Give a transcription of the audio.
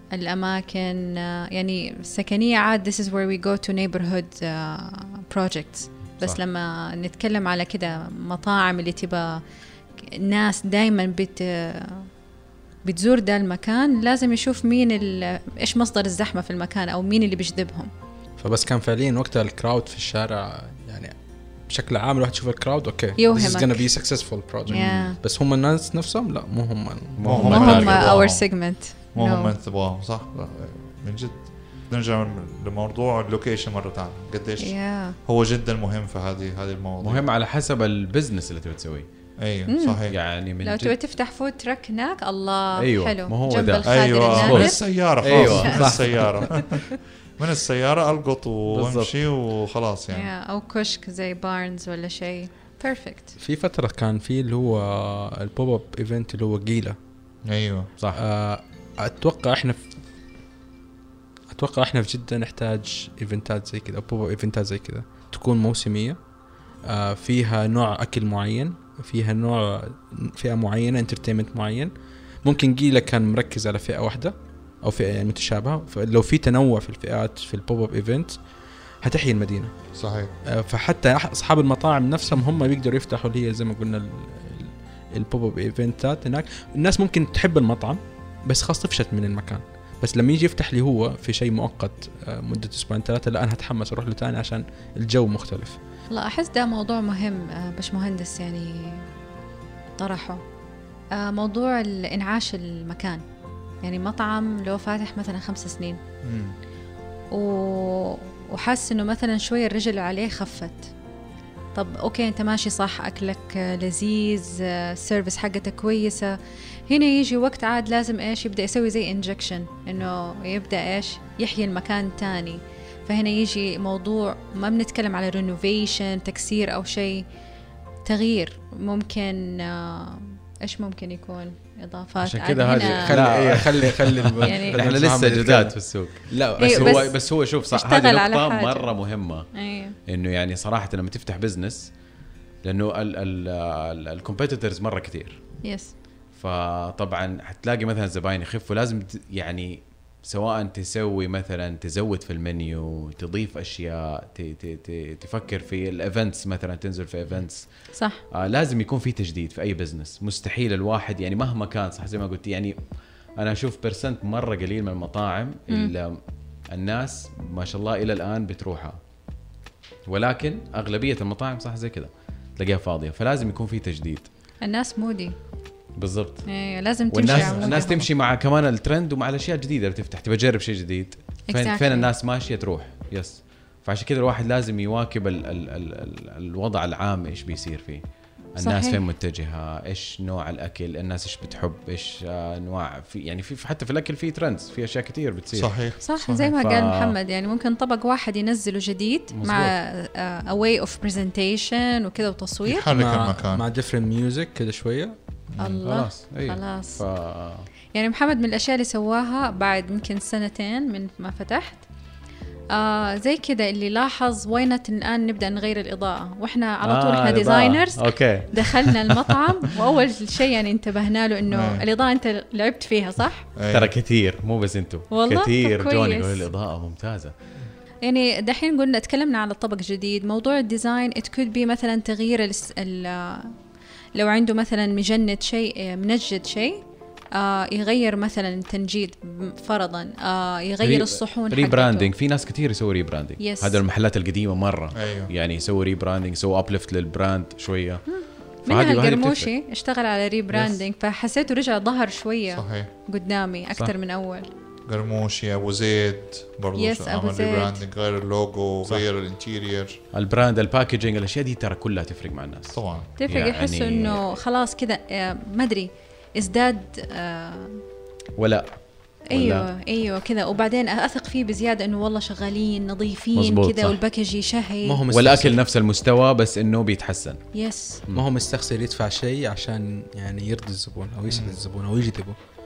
الاماكن آه، يعني السكنيه عاد this is where we go to neighborhood آه، projects بس صح. صح. لما نتكلم على كده مطاعم اللي تبقى ناس دائما بت بتزور ده المكان لازم يشوف مين ال... ايش مصدر الزحمه في المكان او مين اللي بيجذبهم فبس كان فعليا وقتها الكراود في الشارع يعني بشكل عام الواحد يشوف الكراود اوكي this is يوهمك. gonna be successful project yeah. بس هم الناس نفسهم لا مو هم مو هم ما هم التارجت. اور آه. سيجمنت مو هم اللي تبغاهم صح لا، من جد نرجع لموضوع اللوكيشن مره ثانيه قديش يا هو جدا مهم في هذه هذه المواضيع مهم على حسب البزنس اللي تبي تسويه ايوه صحيح يعني من لو جد- تبي تفتح فود تراك هناك الله أيوة، حلو ما هو جنب ده. الخادم أيوة. من النادر. السيارة خلاص أيوة. من السيارة من السيارة القط وامشي وخلاص يعني يا، او كشك زي بارنز ولا شيء بيرفكت في فتره كان في اللي هو البوب اب ايفنت اللي هو جيله ايوه صح آه، اتوقع احنا في اتوقع احنا في جده نحتاج ايفنتات زي كذا بوب ايفنتات زي كذا تكون موسميه آه، فيها نوع اكل معين فيها نوع فئه معينه انترتينمنت معين ممكن جيله كان مركز على فئه واحده او فئه يعني متشابهه فلو في تنوع في الفئات في البوب اب ايفنت هتحيي المدينه صحيح آه، فحتى أح- اصحاب المطاعم نفسهم هم بيقدروا يفتحوا اللي هي زي ما قلنا ال- ال- البوب اب ايفنتات هناك الناس ممكن تحب المطعم بس خلاص طفشت من المكان بس لما يجي يفتح لي هو في شيء مؤقت آه، مدة اسبوعين ثلاثة لا انا هتحمس اروح له ثاني عشان الجو مختلف والله احس ده موضوع مهم آه، باش مهندس يعني طرحه آه، موضوع ال- انعاش المكان يعني مطعم لو فاتح مثلا خمس سنين مم. و... وحاسس انه مثلا شويه الرجل عليه خفت طب اوكي انت ماشي صح اكلك آه، لذيذ آه، السيرفيس حقتك كويسه هنا يجي وقت عاد لازم ايش يبدا يسوي زي انجكشن انه يبدا ايش يحيي المكان تاني فهنا يجي موضوع ما بنتكلم على رينوفيشن تكسير او شيء تغيير ممكن آه، ايش ممكن يكون اضافات عشان عاد كده هنا- هذه خلي إيه، خلي خلي يعني- خلي احنا لسه جداد في السوق لا بس إيه، هو بس بس هو شوف صح اشتغل هذه على نقطة حاجة. مرة مهمة ايوه انه يعني صراحة لما تفتح بزنس لانه الكومبيتيتورز مرة كثير يس فطبعا حتلاقي مثلا الزباين يخفوا لازم ت- يعني سواء تسوي مثلا تزود في المنيو تضيف اشياء ت ت ت تفكر في الايفنتس مثلا تنزل في ايفنتس صح آه لازم يكون في تجديد في اي بزنس مستحيل الواحد يعني مهما كان صح زي ما قلت يعني انا اشوف برسنت مره قليل من المطاعم اللي الناس ما شاء الله الى الان بتروحها ولكن اغلبيه المطاعم صح زي كذا تلاقيها فاضيه فلازم يكون في تجديد الناس مودي بالضبط ايه لازم تمشي والناس عموماً. الناس تمشي مع كمان الترند ومع الاشياء الجديده اللي بتفتح تبى تجرب شيء جديد فين Exactly. فين الناس ماشيه تروح يس فعشان كذا الواحد لازم يواكب ال ال ال ال الوضع العام ايش بيصير فيه الناس صحيح. فين متجهه ايش نوع الاكل الناس ايش بتحب ايش آه، انواع في يعني في حتى في الاكل في ترندز في اشياء كثير بتصير صحيح صح زي ما ف- قال محمد يعني ممكن طبق واحد ينزله جديد مظبوط. مع واي اوف برزنتيشن وكذا وتصوير يحرك مع المكان مع ديفرنت ميوزك كذا شويه الله خلاص أيوة. خلاص. ف... يعني محمد من الاشياء اللي سواها بعد يمكن سنتين من ما فتحت آه زي كذا اللي لاحظ وينة الان نبدا نغير الاضاءه واحنا على طول آه، احنا الإضاءة. ديزاينرز اوكي دخلنا المطعم واول شيء يعني انتبهنا له أي. نعم. انه الاضاءه انت لعبت فيها صح أي. ترى كثير مو بس انتم والله؟ طب كثير جوني كويس. يقول الاضاءه ممتازه يعني دحين قلنا تكلمنا على طبق جديد موضوع الديزاين it could be مثلا تغيير الس... ال... لو عنده مثلا مجند شيء منجد شيء آه يغير مثلا تنجيد فرضا آه يغير ري- الصحون ريبراندنج في ناس كثير يسوي ريبراندنج Yes. هذا المحلات القديمه مره أيوه. يعني يسوي ريبراندنج يسوي ابليفت للبراند شويه منها وهذه بتفرق. القرموشي اشتغل على ريبراندنج فحسيته رجع ظهر شوية صحيح قدامي أكثر من أول قرموشي ابو زيد برضه Yes، أبو عمل زيد. ريبراندنج غير اللوجو غير الانتيرير البراند الباكجينج الاشياء دي ترى كلها تفرق مع الناس طبعا تفرق يعني- يعني يحسوا إنه خلاص كذا آه، ما أدري ازداد آه ولا ايوه ايوه كذا وبعدين اثق فيه بزياده انه والله شغالين نظيفين مظبوط، كذا صح. والباكج شهي ما هو والاكل مستخسر نفس المستوى بس انه بيتحسن يس ما هو مستخسر يدفع شيء عشان يعني يرضي الزبون او يسعد الزبون او يجذبه